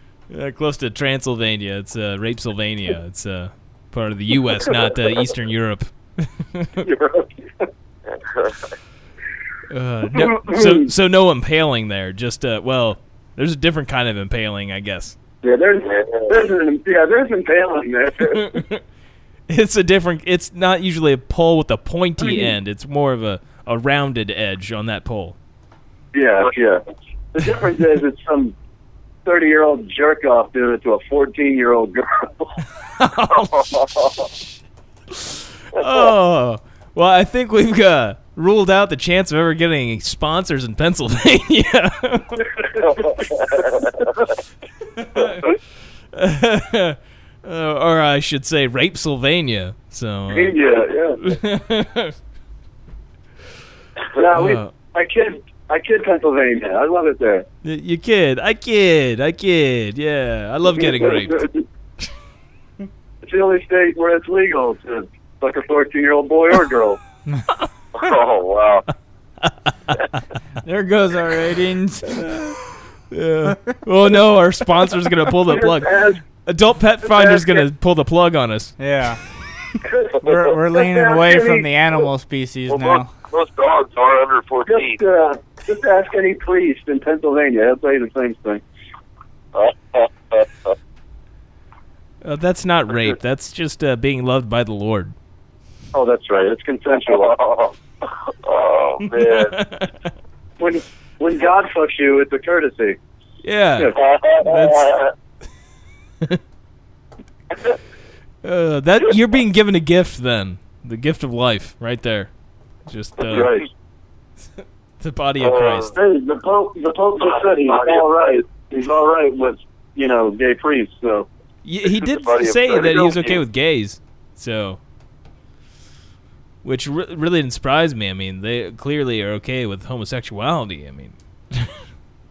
uh, close to Transylvania. It's uh, Rapesylvania. It's uh, part of the U.S., not uh, Eastern Europe. Uh, no, so, so no impaling there. Just uh, well, there's a different kind of impaling, I guess. Yeah, there's there's an, yeah there's impaling there. It's a different. It's not usually a pole with a pointy end. It's more of a, a rounded edge on that pole. Yeah, yeah. The difference is it's some thirty year old jerk off doing it to a fourteen year old girl. Oh, well, I think we've uh, ruled out the chance of ever getting any sponsors in Pennsylvania. uh, or I should say, Rape Sylvania. So, uh, yeah, yeah. No, we, Uh. I kid I kid Pennsylvania. I love it there. you kid. I kid. I kid. Yeah. I love getting raped. it's the only state where it's legal to fuck a fourteen year old boy or girl. Oh wow! There goes our ratings. Yeah. Oh, no. Our sponsor's going to pull the plug. As Adult Pet Finder's going to pull the plug on us. Yeah. We're, we're leaning away from the animal species Well, now. most, most dogs are under fourteen. just uh, just ask any priest in Pennsylvania. They'll tell you the same thing. Uh, that's not rape. That's just uh, being loved by the Lord. Oh, that's right. It's consensual. oh, oh man! when when God fucks you, it's a courtesy. Yeah. Uh, that you're being given a gift then. The gift of life right there. Just uh, Right. the body of Uh, Christ. Hey, the Pope, the Pope just said he's all right. He's all right with you know gay priests. So Y- he did body of say Christ. that he's okay with gays. So which re- really didn't surprise me. I mean, they clearly are okay with homosexuality. I mean,